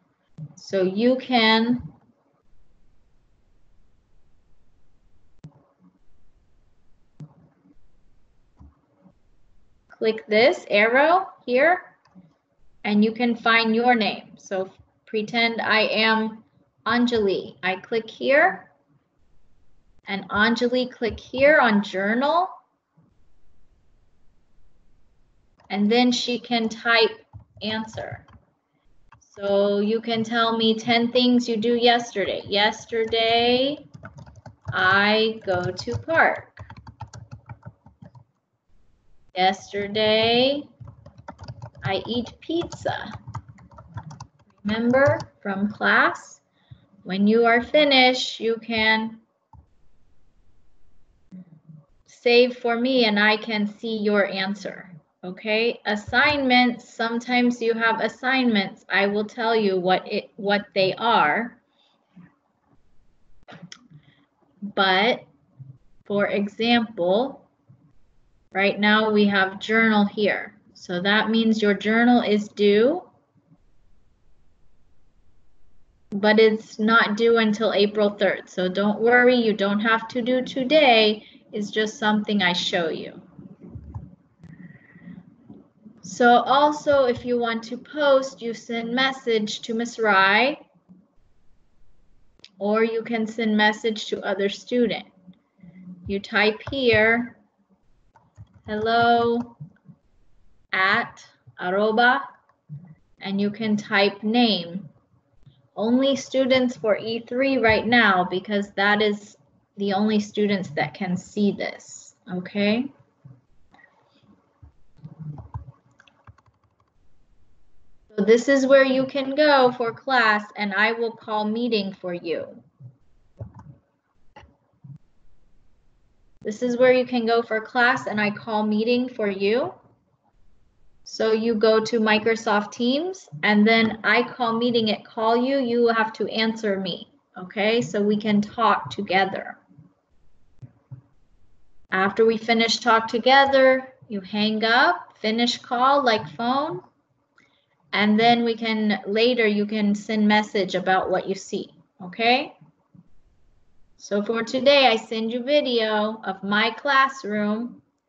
So you can click this arrow here and you can find your name. So pretend I am Anjali. I click here and Anjali click here on journal. And then she can type answer. So you can tell me 10 things you do yesterday. Yesterday, I go to park. Yesterday, I eat pizza. Remember from class, when you are finished, you can save for me and I can see your answer. Okay, assignments, sometimes you have assignments. I will tell you what it what they are. But for example, Right now we have journal here. So that means your journal is due, but it's not due until April 3rd. So don't worry, you don't have to do today. It's just something I show you. So also, if you want to post, you send message to Miss Rai, or you can send message to other student. You type here hello at arroba and you can type name. Only students for E3 right now because that is the only students that can see this, okay? So this is where you can go for class and I will call meeting for you. This is where you can go for class and I call meeting for you. So you go to Microsoft Teams and then I call meeting it, call you, you have to answer me. Okay, so we can talk together. After we finish talk together, you hang up, finish call like phone, and then we can later you can send message about what you see. Okay. So for today, I send you video of my classroom